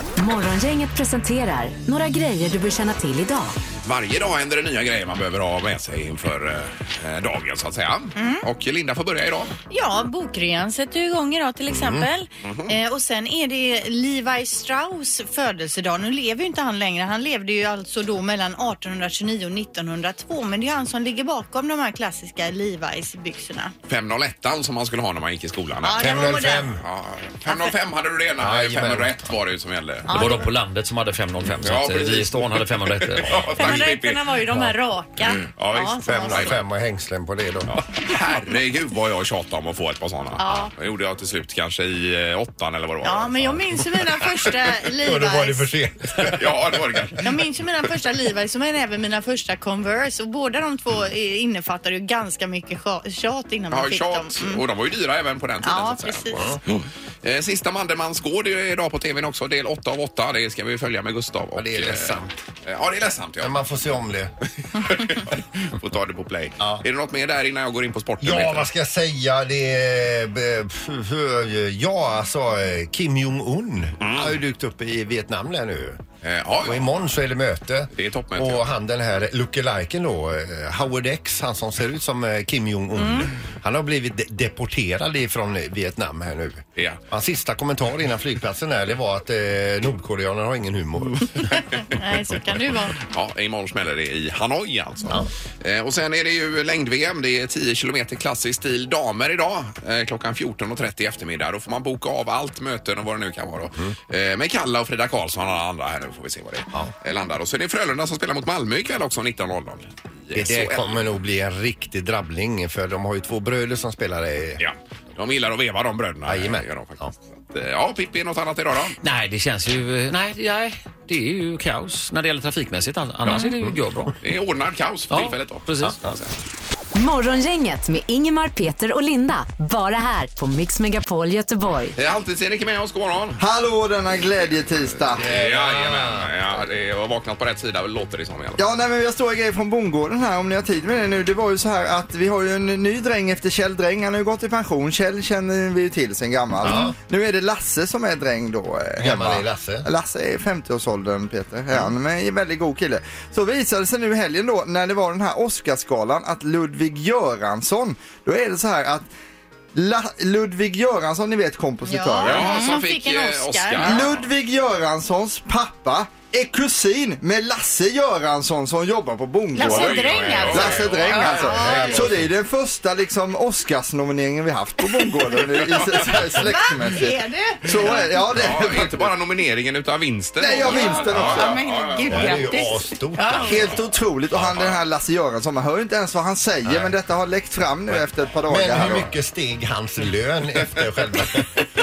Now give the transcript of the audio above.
Morgongänget presenterar några grejer du bör känna till idag. Varje dag händer det nya grejer man behöver ha med sig inför eh, eh, dagen så att säga. Mm. Och Linda får börja idag. Ja, bokrean sätter ju igång idag Mm. till exempel. Mm-hmm. Eh, och sen är det Levi Strauss födelsedag. Nu lever ju inte han längre. Han levde ju alltså då mellan 1829 och 1902. Men det är han som ligger bakom de här klassiska Levi's byxorna. 501 som man skulle ha när man gick i skolan. Ja, den var modern. 505. Ja, 505 hade du det ena. eh, Jajamän. 501 var det ju som gällde. Det var de på landet som hade 505 så Ja, att eh, precis. vi i stan hade 501. Ja, tack, Pippi. 501 var ju de här raka. Ja, visst, som man sa. 505 och hängslen på det då. Herregud vad jag tjatade om att få ett par sådana. Det gjorde jag till slut kanske i eh, åttan eller vad det var. Ja, men jag minns ju mina första Levi's. Och då var det för sent. ja, det var det kanske. Jag minns ju mina första Levi's men även mina första Converse och båda de två eh, innefattar ju ganska mycket scha- tjat innan man Ja, fick dem. tjat. Mm. Och de var ju dyra även på den tiden. Ja, så att säga. precis. Ja. Eh, Sista Mandelmans gård är idag på tvn också. Del 8 av 8. Det ska vi följa med Gustav. Och, det är eh, ledsamt. Mm. eh, Ja, det är ledsamt. Men Ja. man får se om det. Får ta det på play. Ja. Är det något mer där innan jag går in på sporten? Ja, Peter? vad ska jag säga? Det är... eh, f- f- Ja, alltså eh, Kim Jong-Un har ju dykt upp i Vietnam där nu. Mm. Eh, ja, Och ja. imorgon så är det möte. Det är toppmöte, ja. Och han den här lookaliken då, eh, Howard X, han som ser ut som eh, Kim Jong-Un. Mm. Han har blivit de- deporterad ifrån Vietnam här nu. Ja. Hans sista kommentar innan flygplatsen där, det var att eh, nordkoreaner har ingen Mm. humor. Mm. Nej, så kan det ju vara. Ja, imorgon smäller det i Hanoi alltså. Eh, och sen är det ju längd-VM. Det är 10 kilometer klassisk stil damer idag eh, klockan 14.30 i eftermiddag. Då får man boka av allt, möten och vad det nu kan vara. Då. Mm. Eh, med Kalla och Frida Karlsson och alla andra här nu får vi se vad det eh, landar. Och så är det Frölunda som spelar mot Malmö ikväll också 19.00. i Det SHL. där kommer nog bli en riktig drabbling för de har ju två bröder som spelar i... Ja, de gillar att veva de bröderna. eh, Jajamän. Gör de faktiskt. Så att, eh, Ja, Pippi, något annat idag då? Nej, det känns ju... Nej, nej, det är ju kaos när det gäller trafikmässigt. Annars är det ju går bra. Det är ordnad kaos för Mm. tillfället då. precis. Ja. Morgongänget med Ingemar, Peter och Linda. Bara här på Mix Megapol Göteborg. Eh, Halvtids-Erik är med oss, god morgon. Hallå denna glädjetisdag. Jajamän, ja, det är, jag har vaknat på rätt sida låter det som i alla fall. Ja, nej, men jag står grejer från bondgården här om ni har tid med det nu. Det var ju så här att vi har ju en ny dräng efter Kjell Dräng. Han har ju gått i pension. Kjell känner vi ju till sen gammalt. Nu är det Lasse som är dräng då. eh, gammal hemma. är Lasse? Mm. Lasse är i 50-årsåldern Peter. Är han, men är en väldigt god kille. Så visade det sig nu i helgen då när det var den här Oscarsgalan att Ludvig Göransson, då är det så här att La- Ludvig Göransson, ni vet kompositören. Ja, som han fick, fick en eh, Oscar. Oscar. Ludvig Göranssons pappa är kusin med Lasse Göransson som jobbar på Lasse bondgården. Oj, oj, oj, Dräng oj. alltså. Lasse Dräng alltså. ja. Så det är den första liksom Oscarsnomineringen vi haft på bondgården i, i, så här släktmässigt. Är det? Så är det, ja det är Ja, inte bara nomineringen utan vinsten. Nej, jag vinsten Ja, också. men gud, Det här är ju grattis. asstort. Helt otroligt och han den här Lasse Göransson, man hör ju inte ens vad han säger men detta har läckt fram nu efter ett par dagar. Men här hur då. mycket steg hans lön efter själva...